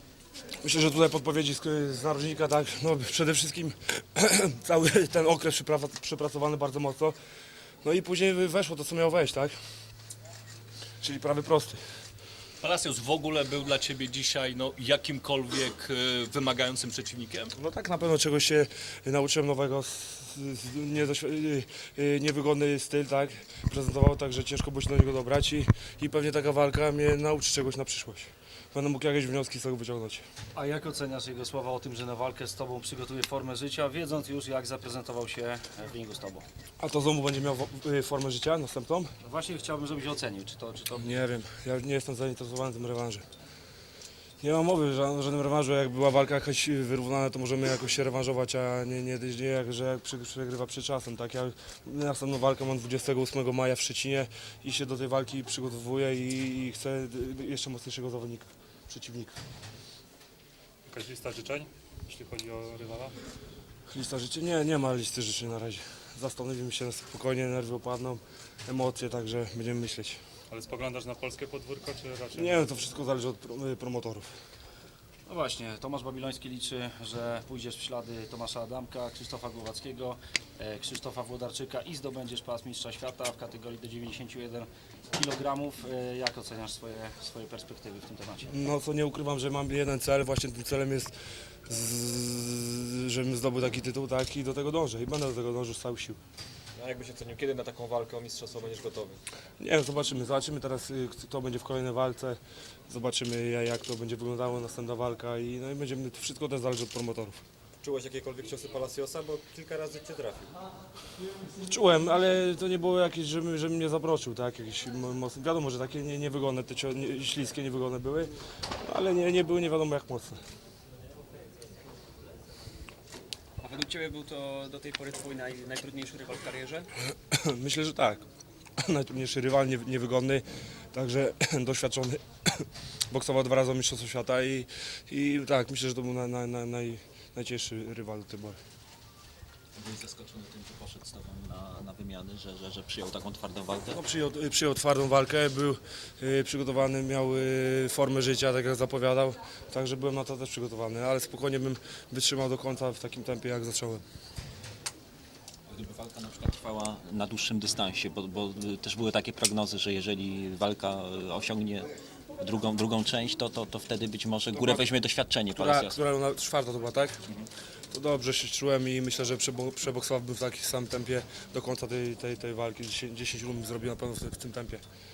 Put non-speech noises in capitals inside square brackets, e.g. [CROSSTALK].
Myślę, że tutaj podpowiedzi z, narożnika, tak, no przede wszystkim [CLEARS THROAT] cały ten okres przepracowany bardzo mocno. No i później weszło to, co miało wejść, tak? Czyli prawy prosty. Palacios w ogóle był dla Ciebie dzisiaj no, jakimkolwiek e, wymagającym przeciwnikiem? No tak, na pewno czegoś się nauczyłem nowego, y, y, niewygodny styl, tak, prezentował, tak, że ciężko było się do niego dobrać i, i pewnie taka walka mnie nauczy czegoś na przyszłość. Będę mógł jakieś wnioski z tego wyciągnąć. A jak oceniasz jego słowa o tym, że na walkę z Tobą przygotuje formę życia, wiedząc już jak zaprezentował się w ringu z Tobą? A to znowu będzie miał wo- y, formę życia następną? No właśnie chciałbym, żebyś ocenił, czy to, czy to Nie wiem, ja nie jestem zainteresowany tym rewanżem. Nie mam mowy o żadnym rewanżu, jak była walka jakaś wyrównana, to możemy jakoś się rewanżować, a nie, nie, nie jak, że jak przy- przegrywa przed czasem. Tak? Ja następną walkę mam 28 maja w Szczecinie i się do tej walki przygotowuję i, i chcę y, jeszcze mocniejszego zawodnika, przeciwnika. Jakaś lista życzeń, jeśli chodzi o rywala? Lista życzeń? Nie, nie ma listy życzeń na razie. Zastanowimy się spokojnie, nerwy opadną, emocje, także będziemy myśleć. Ale spoglądasz na polskie podwórko, czy raczej? Nie to wszystko zależy od pro- promotorów. No właśnie, Tomasz Babiloński liczy, że pójdziesz w ślady Tomasza Adamka, Krzysztofa Głowackiego, e, Krzysztofa Włodarczyka i zdobędziesz pas mistrza świata w kategorii do 91 kg. E, Jak oceniasz swoje, swoje perspektywy w tym temacie? No co nie ukrywam, że mam jeden cel, właśnie tym celem jest, z, żebym zdobył taki tytuł, tak i do tego dążę i będę do tego dążył z całych sił. A jakbyś ocenił, kiedy na taką walkę o mistrzostwo będziesz gotowy? Nie zobaczymy, zobaczymy teraz y, kto będzie w kolejnej walce, zobaczymy ja- jak to będzie wyglądało następna walka i, no i będziemy, to wszystko też zależy od promotorów. Czułeś jakiekolwiek ciosy Palaciosa, bo kilka razy cię trafił. Czułem, ale to nie było jakieś, żebym, żebym mnie zabroczył, tak, jakieś mo- mocne, wiadomo, że takie nie, niewygodne, te cio- nie, śliskie, niewygodne były, ale nie, nie były nie wiadomo jak mocne. Według Ciebie był to do tej pory Twój naj, najtrudniejszy rywal w karierze? [CLEARS THROAT] Myślę, że tak. [CLEARS THROAT] Najtrudniejszy rywal, nie- niewygodny, także [CLEARS THROAT] doświadczony. Boksował dwa razy o Mistrzostwo Świata i, i tak, myślę, że to był na, na, na, naj, najcięższy rywal do tej pory. Byłeś zaskoczony tym, że poszedł z Tobą na, na wymiany, że, że, że przyjął taką twardą walkę? No, przyjął, przyjął twardą walkę, był y, przygotowany, miał y, formę życia, tak jak zapowiadał, także byłem na to też przygotowany, ale spokojnie bym wytrzymał do końca w takim tempie, jak zacząłem. Gdyby walka na przykład trwała na dłuższym dystansie, bo, bo y, też były takie prognozy, że jeżeli walka y, osiągnie drugą, drugą część, to, to, to wtedy być może górę weźmie doświadczenie Która, która czwarta to była, tak? To dobrze się czułem i myślę, że przebo- przeboksowałbym w takim samym tempie do końca tej, tej, tej walki. 10, 10 rund zrobił na pewno w, w tym tempie,